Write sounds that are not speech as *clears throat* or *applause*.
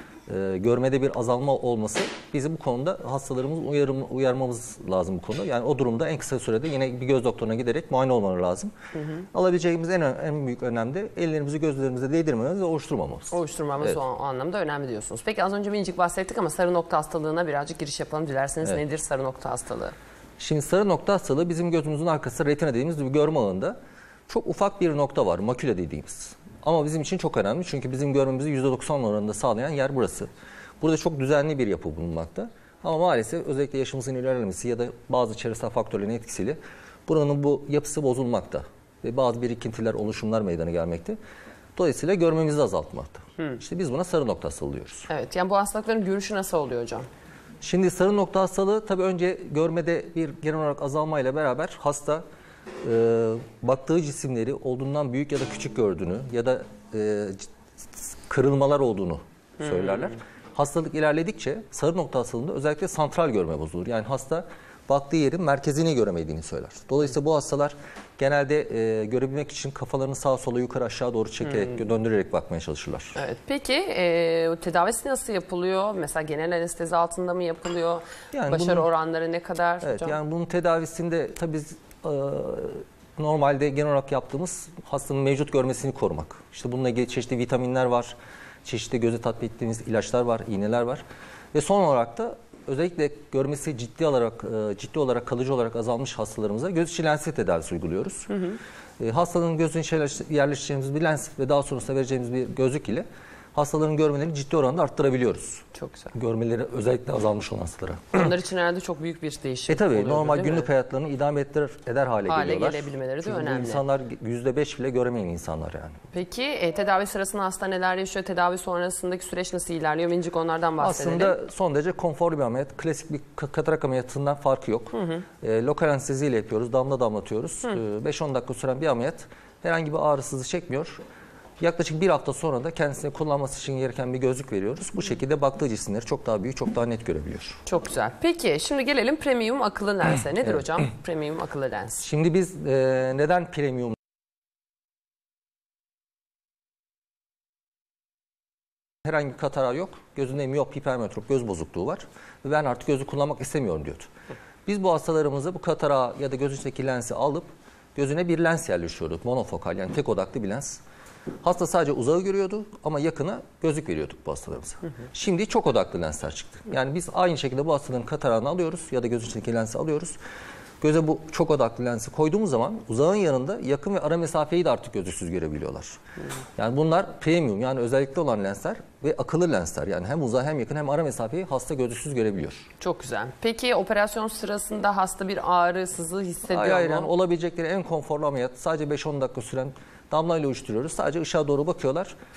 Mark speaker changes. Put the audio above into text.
Speaker 1: e, görmede bir azalma olması bizim bu konuda hastalarımızı uyarım, uyarmamız lazım bu konuda. Yani o durumda en kısa sürede yine bir göz doktoruna giderek muayene olmaları lazım. Alabileceğimiz en, en büyük önlem de ellerimizi gözlerimize değdirmememiz ve oluşturmamamız.
Speaker 2: Oluşturmamız
Speaker 1: Evet.
Speaker 2: o, o anlamda önemli diyorsunuz. Peki az önce minicik bahsettik ama sarı nokta hastalığına birazcık giriş yapalım. Dilerseniz
Speaker 1: Evet.
Speaker 2: nedir sarı nokta hastalığı?
Speaker 1: Şimdi sarı nokta hastalığı bizim gözümüzün arkasında retina dediğimiz bir görme alanında çok ufak bir nokta var, maküle dediğimiz. Ama bizim için çok önemli çünkü bizim görmemizi %90 oranında sağlayan yer burası. Burada çok düzenli bir yapı bulunmakta. Ama maalesef özellikle yaşımızın ilerlemesi ya da bazı çevresel faktörlerin etkisiyle buranın bu yapısı bozulmakta. Ve bazı birikintiler, oluşumlar meydana gelmekte. Dolayısıyla görmemizi azaltmakta. İşte biz buna sarı nokta hastalığı diyoruz.
Speaker 2: Evet yani bu hastalıkların görüşü nasıl oluyor hocam?
Speaker 1: Şimdi sarı nokta hastalığı tabii önce görmede bir genel olarak azalmayla beraber hasta e, baktığı cisimleri olduğundan büyük ya da küçük gördüğünü ya da e, kırılmalar olduğunu söylerler. Hastalık ilerledikçe sarı nokta hastalığında özellikle santral görme bozulur. Yani hasta baktığı yerin merkezini göremediğini söyler. Dolayısıyla bu hastalar genelde e, görebilmek için kafalarını sağa sola yukarı aşağı doğru çekerek, döndürerek bakmaya çalışırlar.
Speaker 2: Evet. Peki e, tedavisi nasıl yapılıyor? Mesela genel anestezi altında mı yapılıyor?
Speaker 1: Yani
Speaker 2: Başarı
Speaker 1: bunun-
Speaker 2: oranları ne kadar
Speaker 1: Evet
Speaker 2: hocam?
Speaker 1: yani bunun tedavisinde tabii normalde genel olarak yaptığımız hastanın mevcut görmesini korumak. İşte bununla ilgili çeşitli vitaminler var, çeşitli göze tatbik ettiğimiz ilaçlar var, iğneler var. Ve son olarak da özellikle görmesi ciddi olarak e, ciddi olarak kalıcı olarak azalmış hastalarımıza göz içi lensi tedavisi uyguluyoruz. E, hastanın yerleş- yerleştireceğimiz bir lens ve daha sonrasında vereceğimiz bir gözlük ile hastaların görmelerini ciddi oranda arttırabiliyoruz.
Speaker 2: Çok güzel.
Speaker 1: Görmeleri özellikle azalmış olan hastalara.
Speaker 2: Onlar için herhalde çok büyük bir değişim
Speaker 1: E tabii normal
Speaker 2: değil mi?
Speaker 1: günlük hayatlarını idame ettirir, eder hale,
Speaker 2: Hale
Speaker 1: geliyorlar.
Speaker 2: gelebilmeleri de
Speaker 1: Çünkü
Speaker 2: önemli.
Speaker 1: insanlar yüzde beş bile göremeyen insanlar yani.
Speaker 2: Peki e, tedavi sırasında hasta neler yaşıyor? Tedavi sonrasındaki süreç nasıl ilerliyor? Minicik onlardan bahsedelim.
Speaker 1: Aslında son derece konforlu bir ameliyat. Klasik bir ka- katarak ameliyatından farkı yok. E, lokal anesteziyle yapıyoruz, damla damlatıyoruz. E, 5-10 dakika süren bir ameliyat. Herhangi bir ağrısızlık çekmiyor. Yaklaşık bir hafta sonra da kendisine kullanması için gereken bir gözlük veriyoruz. Bu şekilde baktığı cisimleri çok daha büyük, çok daha net görebiliyor.
Speaker 2: Çok güzel. Peki şimdi gelelim premium akıllı lense. Nedir hocam *clears throat* premium akıllı lens?
Speaker 1: Şimdi biz e, neden premium herhangi bir katara yok. Gözünde miyop, hipermetrop, göz bozukluğu var. Ve ben artık gözü kullanmak istemiyorum diyordu. Biz bu hastalarımıza bu katara ya da göz içindeki lensi alıp gözüne bir lens yerleştiriyoruz. Monofokal yani tek odaklı bir lens. Hasta sadece uzağı görüyordu ama yakına gözlük veriyorduk bu hastalarımıza. Şimdi çok odaklı lensler çıktı. Yani biz aynı şekilde bu hastaların katarağını alıyoruz ya da göz içindeki lensi alıyoruz. Göze bu çok odaklı lensi koyduğumuz zaman uzağın yanında yakın ve ara mesafeyi de artık gözlüksüz görebiliyorlar. Yani bunlar premium yani özellikle olan lensler ve akıllı lensler. Yani hem uzağı hem yakın hem ara mesafeyi hasta gözlüksüz görebiliyor.
Speaker 2: Çok güzel. Peki operasyon sırasında hasta bir ağrı, sızı hissediyor
Speaker 1: Hayır hayır
Speaker 2: mu?
Speaker 1: yani olabilecekleri en konforlu ameliyat sadece 5-10 dakika süren damlayla uyuşturuyoruz. Sadece ışığa doğru bakıyorlar.